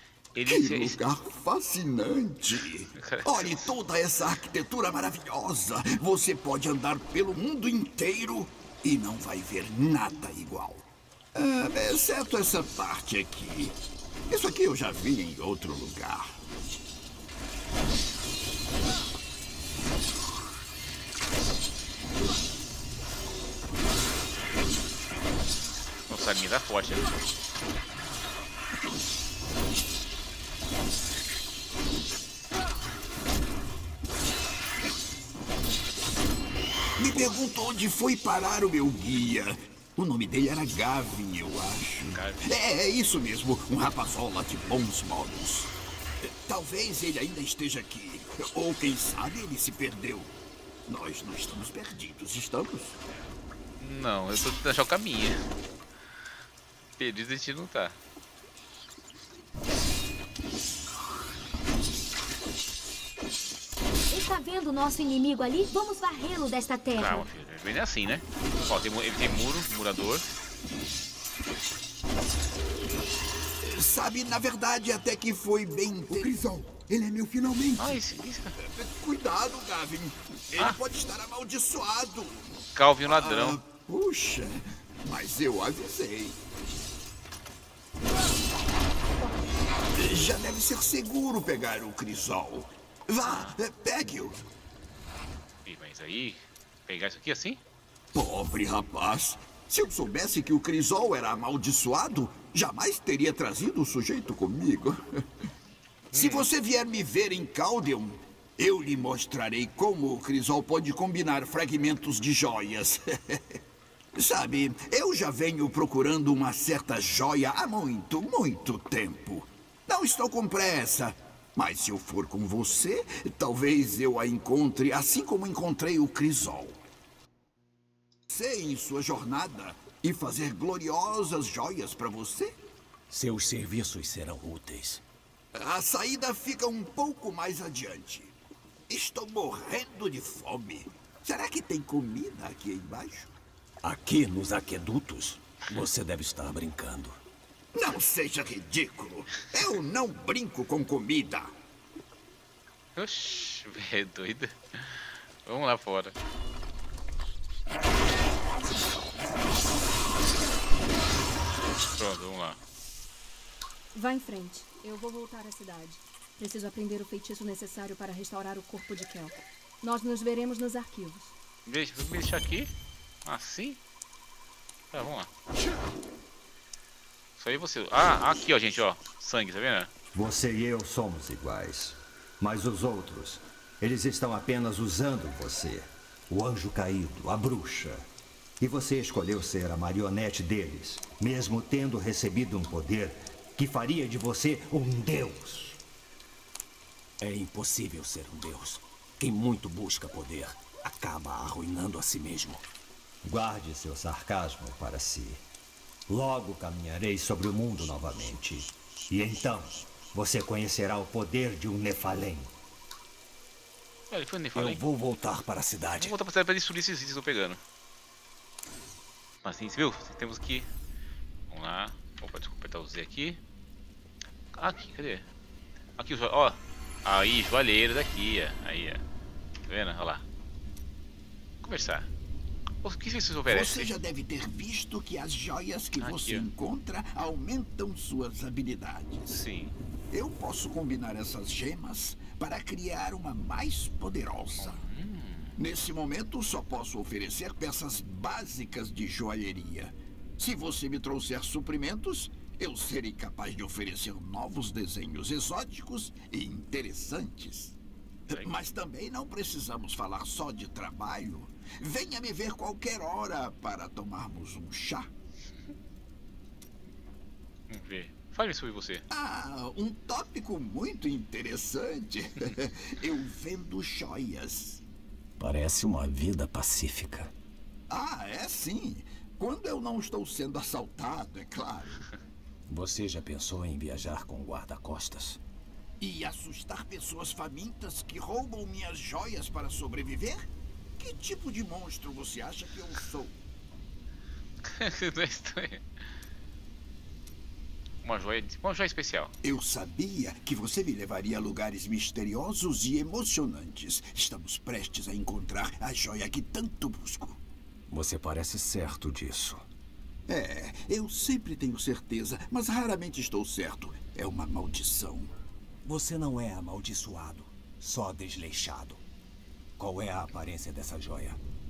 Ele, que lugar fascinante! Olhe toda essa arquitetura maravilhosa! Você pode andar pelo mundo inteiro e não vai ver nada igual. Ah, exceto essa parte aqui. Isso aqui eu já vi em outro lugar. Nossa, a minha tá forte, né? Me perguntou onde foi parar o meu guia. O nome dele era Gavin, eu acho. Gavin. É, é isso mesmo, um rapazola de bons modos. Talvez ele ainda esteja aqui. Ou quem sabe ele se perdeu. Nós não estamos perdidos, estamos? Não, eu tô tentando achar o caminho. Perdido a gente não tá. Está vendo o nosso inimigo ali? Vamos varrê-lo desta terra. Calma, filho. Vem assim, né? Ó, tem, ele tem muro, murador. Sabe, na verdade, até que foi bem... O Crisol, ele é meu finalmente. Ah, isso, isso. Cuidado, Gavin. Ele ah. pode estar amaldiçoado. Calvin ladrão. Ah, puxa, mas eu avisei. Já deve ser seguro pegar o Crisol. Vá, pegue-o. Mas aí, pegar isso aqui assim? Pobre rapaz. Se eu soubesse que o Crisol era amaldiçoado, jamais teria trazido o sujeito comigo. Se hum. você vier me ver em Caldeon, eu lhe mostrarei como o Crisol pode combinar fragmentos de joias. Sabe, eu já venho procurando uma certa joia há muito, muito tempo. Não estou com pressa, mas se eu for com você, talvez eu a encontre assim como encontrei o Crisol. Você em sua jornada e fazer gloriosas joias para você? Seus serviços serão úteis. A saída fica um pouco mais adiante. Estou morrendo de fome. Será que tem comida aqui embaixo? Aqui nos aquedutos? Você deve estar brincando. Não seja ridículo. Eu não brinco com comida. Oxi, é doida. Vamos lá fora. Pronto, vamos lá. Vá em frente. Eu vou voltar à cidade. Preciso aprender o feitiço necessário para restaurar o corpo de Kel. Nós nos veremos nos arquivos. Deixa, vou deixar aqui. Assim? Tá, vamos lá. Isso aí você... Ah, aqui ó, gente, ó. Sangue, tá vendo? Você e eu somos iguais. Mas os outros, eles estão apenas usando você. O anjo caído, a bruxa. E você escolheu ser a marionete deles, mesmo tendo recebido um poder que faria de você um deus. É impossível ser um deus. Quem muito busca poder acaba arruinando a si mesmo. Guarde seu sarcasmo para si. Logo caminharei sobre o mundo novamente. E então você conhecerá o poder de um Nefalém. É, ele foi um Nefalém. Eu vou voltar para a cidade. Vou voltar para a cidade para destruir esses itens que eu estou pegando. Mas sim, viu? Temos que... Vamos lá. Opa, desculpa apertar o Z aqui. Aqui, cadê? Aqui, ó. Aí, joalheiro daqui, ó. Aí, ó. Tá vendo? Olha lá. Conversar. O que vocês oferecem? Você já deve ter visto que as joias que Aqui, você ó. encontra aumentam suas habilidades. Sim. Eu posso combinar essas gemas para criar uma mais poderosa. Hum. Nesse momento, só posso oferecer peças básicas de joalheria. Se você me trouxer suprimentos, eu serei capaz de oferecer novos desenhos exóticos e interessantes. Mas também não precisamos falar só de trabalho. Venha me ver qualquer hora para tomarmos um chá. Vamos ver. Fale sobre você. Ah, um tópico muito interessante. Eu vendo joias. Parece uma vida pacífica. Ah, é sim. Quando eu não estou sendo assaltado, é claro. Você já pensou em viajar com guarda-costas? E assustar pessoas famintas que roubam minhas joias para sobreviver? Que tipo de monstro você acha que eu sou? uma joia, uma joia especial. Eu sabia que você me levaria a lugares misteriosos e emocionantes. Estamos prestes a encontrar a joia que tanto busco. Você parece certo disso. É, eu sempre tenho certeza, mas raramente estou certo. É uma maldição. Você não é amaldiçoado, só desleixado. Qual é a aparência dessa joia?